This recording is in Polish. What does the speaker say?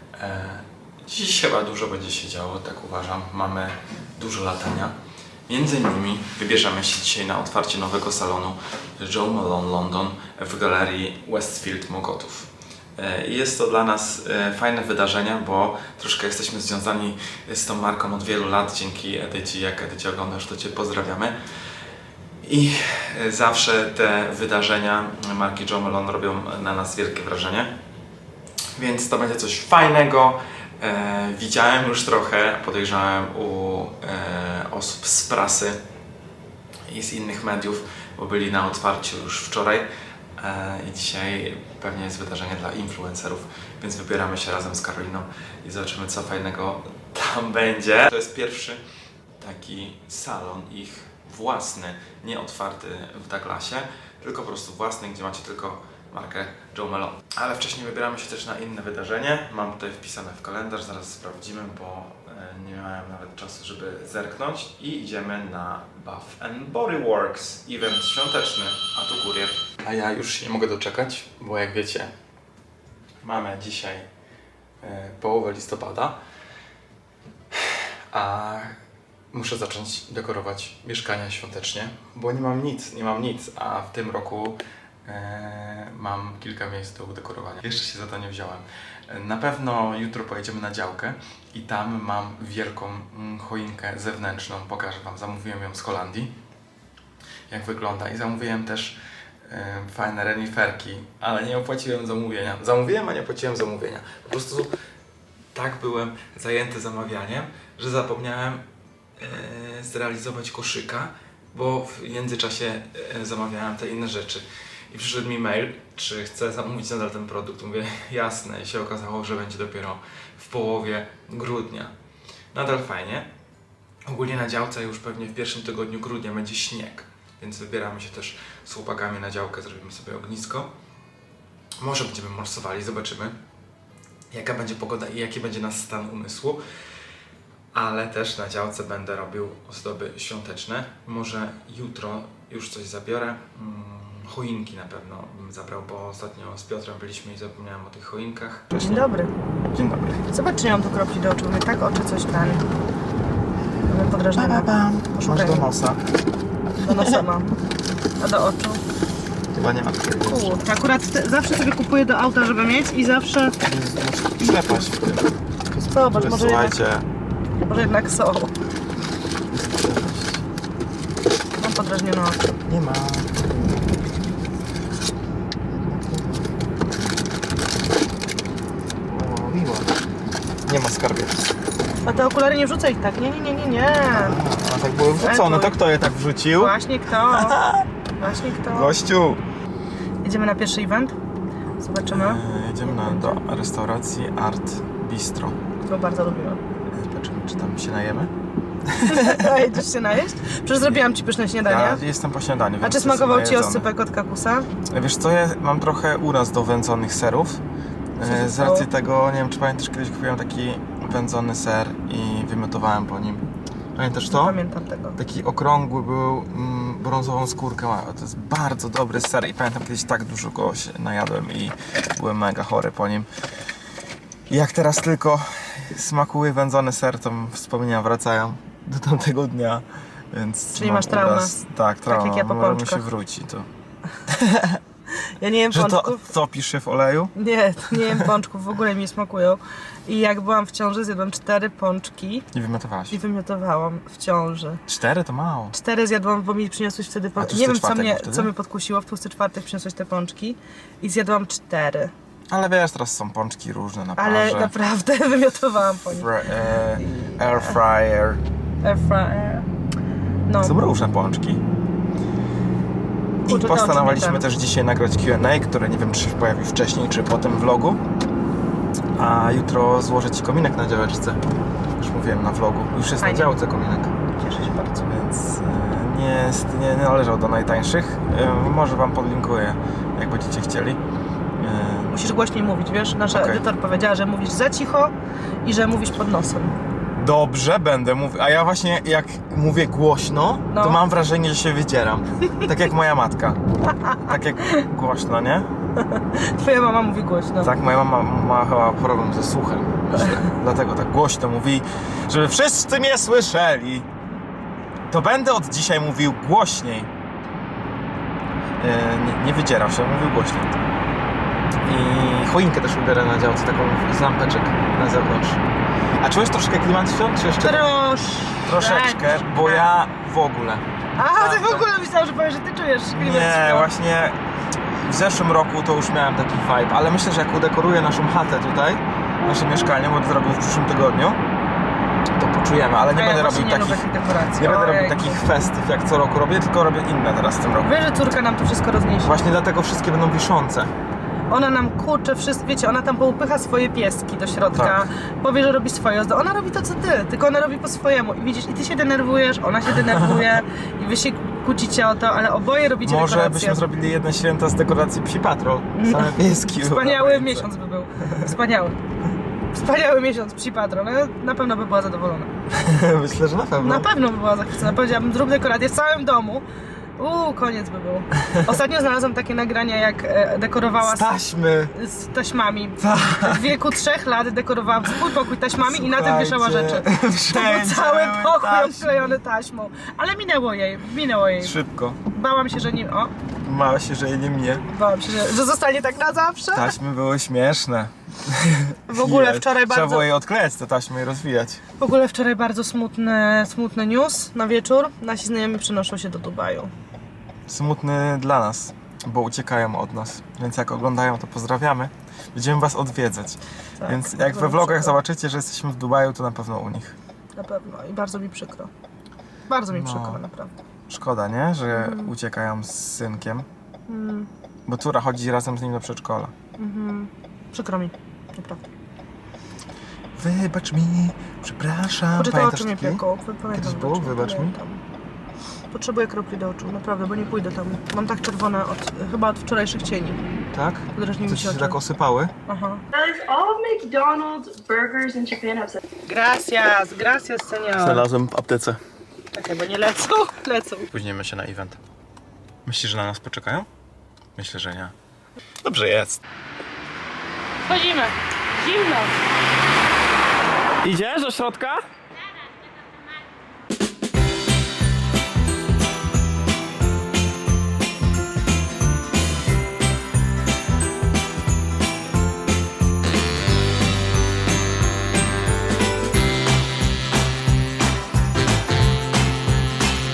E, dziś chyba dużo będzie się działo, tak uważam. Mamy dużo latania. Między innymi wybierzemy się dzisiaj na otwarcie nowego salonu Joe Malone London w galerii Westfield Mokotów. E, Jest to dla nas e, fajne wydarzenie, bo troszkę jesteśmy związani z tą marką od wielu lat. Dzięki Edycie, jak Edycie oglądasz, to Cię pozdrawiamy. I zawsze te wydarzenia marki Joe Malone robią na nas wielkie wrażenie. Więc to będzie coś fajnego. E, widziałem już trochę, podejrzewałem u e, osób z prasy i z innych mediów, bo byli na otwarciu już wczoraj. E, I dzisiaj pewnie jest wydarzenie dla influencerów, więc wybieramy się razem z Karoliną i zobaczymy, co fajnego tam będzie. To jest pierwszy taki salon ich własny, nie otwarty w Douglasie, tylko po prostu własny, gdzie macie tylko markę Joe Malone. Ale wcześniej wybieramy się też na inne wydarzenie. Mam tutaj wpisane w kalendarz, zaraz sprawdzimy, bo e, nie miałem nawet czasu, żeby zerknąć. I idziemy na Bath and Body Works, event świąteczny, a tu kurier. A ja już się nie mogę doczekać, bo jak wiecie, mamy dzisiaj e, połowę listopada, a muszę zacząć dekorować mieszkania świątecznie, bo nie mam nic, nie mam nic, a w tym roku e, mam kilka miejsc do udekorowania. Jeszcze się za to nie wziąłem. E, Na pewno jutro pojedziemy na działkę i tam mam wielką mm, choinkę zewnętrzną. Pokażę Wam, zamówiłem ją z Holandii, jak wygląda i zamówiłem też e, fajne reniferki, ale nie opłaciłem zamówienia. Zamówiłem, a nie opłaciłem zamówienia. Po prostu tak byłem zajęty zamawianiem, że zapomniałem zrealizować koszyka, bo w międzyczasie e, zamawiałem te inne rzeczy. I przyszedł mi mail, czy chcę zamówić nadal ten produkt. Mówię, jasne. I się okazało, że będzie dopiero w połowie grudnia. Nadal fajnie. Ogólnie na działce już pewnie w pierwszym tygodniu grudnia będzie śnieg, więc wybieramy się też z chłopakami na działkę, zrobimy sobie ognisko. Może będziemy morsowali, zobaczymy jaka będzie pogoda i jaki będzie nasz stan umysłu. Ale też na działce będę robił ozdoby świąteczne. Może jutro już coś zabiorę. Mm, choinki na pewno bym zabrał, bo ostatnio z Piotrem byliśmy i zapomniałem o tych choinkach. Dzień dobry. Dzień dobry. Zobacz, czy nie mam tu kropli do oczu. Mnie tak oczy coś ten. Podrażnione. Masz Szukaj. do nosa. Do nosa mam. A do oczu? Chyba nie ma. Kurczę, akurat te, zawsze sobie kupuję do auta, żeby mieć i zawsze... Ślepaś. Zobacz, może jednak, Słuchajcie, może jednak są. Mam podrażnione oczy. nie ma. O, miło. Nie ma skarbiec. A te okulary nie wrzucaj ich tak. Nie, nie, nie, nie, nie. A tak były wrzucone, to kto je tak wrzucił? Właśnie kto? Właśnie kto? Gościu! Jedziemy na pierwszy event. Zobaczymy. E, Jedziemy na, do restauracji Art Bistro. Którą bardzo lubimy. E, Zobaczymy, czy tam się najemy. Jedziesz się najeść? Przecież zrobiłam Ci pyszne śniadanie. Ja jestem po śniadaniu, A czy smakował Ci oscypek od kakusa? Wiesz co, ja mam trochę uraz do wędzonych serów. E, Z racji tego, nie wiem czy pamiętasz, kiedyś kupiłem taki wędzony ser i wymiotowałem po nim. Pamiętasz Nie to? pamiętam tego. Taki okrągły był, mm, brązową skórkę ma. To jest bardzo dobry ser i pamiętam kiedyś tak dużo go się najadłem i byłem mega chory po nim. I jak teraz tylko smakuje wędzony ser, to wspomnienia wracają do tamtego dnia. Więc Czyli mam masz traumę. Uraz. Tak, trauma. jak ja po Może mi się wróci to. Ja nie jem Że to pączków. topisz się w oleju? Nie, nie jem pączków, w ogóle mi nie smakują. I jak byłam w ciąży, zjadłam cztery pączki Nie wymiotowałaś. i wymiotowałam w ciąży. Cztery to mało. Cztery zjadłam, bo mi przyniosłeś wtedy... Po... tłusty Nie wiem, co mnie, co mnie podkusiło. W tłusty czwartek przyniosłeś te pączki i zjadłam cztery. Ale wiesz, teraz są pączki różne na Ale parze. naprawdę wymiotowałam po nich. Fry, e, air fryer. Air fryer. No, Są różne pączki. I Kurczę, postanowiliśmy też dzisiaj nagrać Q&A, które nie wiem czy się pojawi wcześniej, czy po tym vlogu. A jutro złożę Ci kominek na działeczce. Już mówiłem na vlogu. Już jest Fajnie. na działce kominek. cieszę się bardzo. Więc e, nie, nie należał do najtańszych. E, Może Wam podlinkuję, jak będziecie chcieli. Musisz głośniej mówić, wiesz? Nasza Okej. edytor powiedziała, że mówisz za cicho i że mówisz pod nosem. Dobrze, będę mówił. A ja właśnie jak mówię głośno, No. to mam wrażenie, że się wydzieram. Tak jak moja matka. Tak jak głośno, nie? Twoja mama mówi głośno. Tak, moja mama ma chyba problem ze słuchem. Myślę. Dlatego tak głośno mówi, żeby wszyscy mnie słyszeli. To będę od dzisiaj mówił głośniej. E, nie, nie wydzierał się, mówił głośniej. I choinkę też ubiorę na działce, taką z lampeczek na zewnątrz. A czułeś troszkę klimat świąt, czy jeszcze? Trosz... Troszeczkę, bo ja w ogóle. Aha, ty w ogóle myślałam, że powiesz, że ty czujesz klimat Nie, świąt. właśnie w zeszłym roku to już miałem taki vibe, ale myślę, że jak udekoruję naszą chatę tutaj, nasze mieszkanie, bo to zrobię w przyszłym tygodniu, to poczujemy, ale nie A ja będę właśnie robił nie lubię takich, dekoracji. nie będę robił Ojej. takich festyw jak co roku robię, tylko robię inne teraz w tym roku. Wiesz, że córka nam to wszystko rozniesie. Właśnie dlatego wszystkie będą wiszące. Ona nam kurcze wszystko, wiecie, ona tam poupycha swoje pieski do środka, Tak. powie, że robi swoje. Ona robi to, co ty, tylko ona robi po swojemu. I widzisz, i ty się denerwujesz, ona się denerwuje i wy się kłócicie o to, ale oboje robicie Może dekoracje. byśmy zrobili jedne święta z dekoracji Psi Patrol. Same pieski. Wspaniały miesiąc by był. Wspaniały. Wspaniały miesiąc psi patron. Ja Na pewno by była zadowolona. Myślę, że na pewno. Na pewno by była zachwycona. Powiedziałabym, zrób dekorację w całym domu. Uuu, koniec by był. Ostatnio znalazłam takie nagrania, jak e, dekorowała Z taśmy. z, z taśmami. Tak. W wieku trzech lat dekorowała swój pokój taśmami i na tym wieszała rzeczy. To był wszędzie cały były pokój taśmy. obklejony taśmą. Ale minęło jej, minęło jej. Szybko. Bałam się, że nie... O, Mała się, że nie mnie. bałam się, że, że zostanie tak na zawsze. Taśmy były śmieszne. W ogóle Jest. wczoraj Trzeba bardzo... było je odklejać, te taśmy i rozwijać. W ogóle wczoraj bardzo smutny, smutny news na wieczór. Nasi znajomi przenoszą się do Dubaju. Smutny dla nas, bo uciekają od nas. Więc jak oglądają, to pozdrawiamy. Będziemy was odwiedzać. Tak, Więc jak we vlogach zobaczycie, że jesteśmy w Dubaju, to na pewno u nich. Na pewno. I bardzo mi przykro. Bardzo mi No. przykro, naprawdę. Szkoda, nie? Że Mhm. uciekają z synkiem. Mm, Bo córa chodzi razem z nim do przedszkola. mhm. Przykro mi. Naprawdę. Wybacz mi, przepraszam. Poczytaj Pamiętasz oczy mnie taki? pieką. Pamiętam Kiedyś było? Wybacz mi? pamiętam. Potrzebuję kropli do oczu, naprawdę, bo nie pójdę tam. Mam tak czerwone od, chyba od wczorajszych cieni. Tak? Drażni mi się się oczy. tak osypały? Aha. Guys, all McDonald's burgers in Japan have Gracias, gracias, senior. Znalazłem w aptece. Czekaj, bo nie lecą. Lecą. Późniemy się na event. Myślisz, że na nas poczekają? Myślę, że nie. Dobrze jest. Chodzimy. Zimno. Idziesz do środka?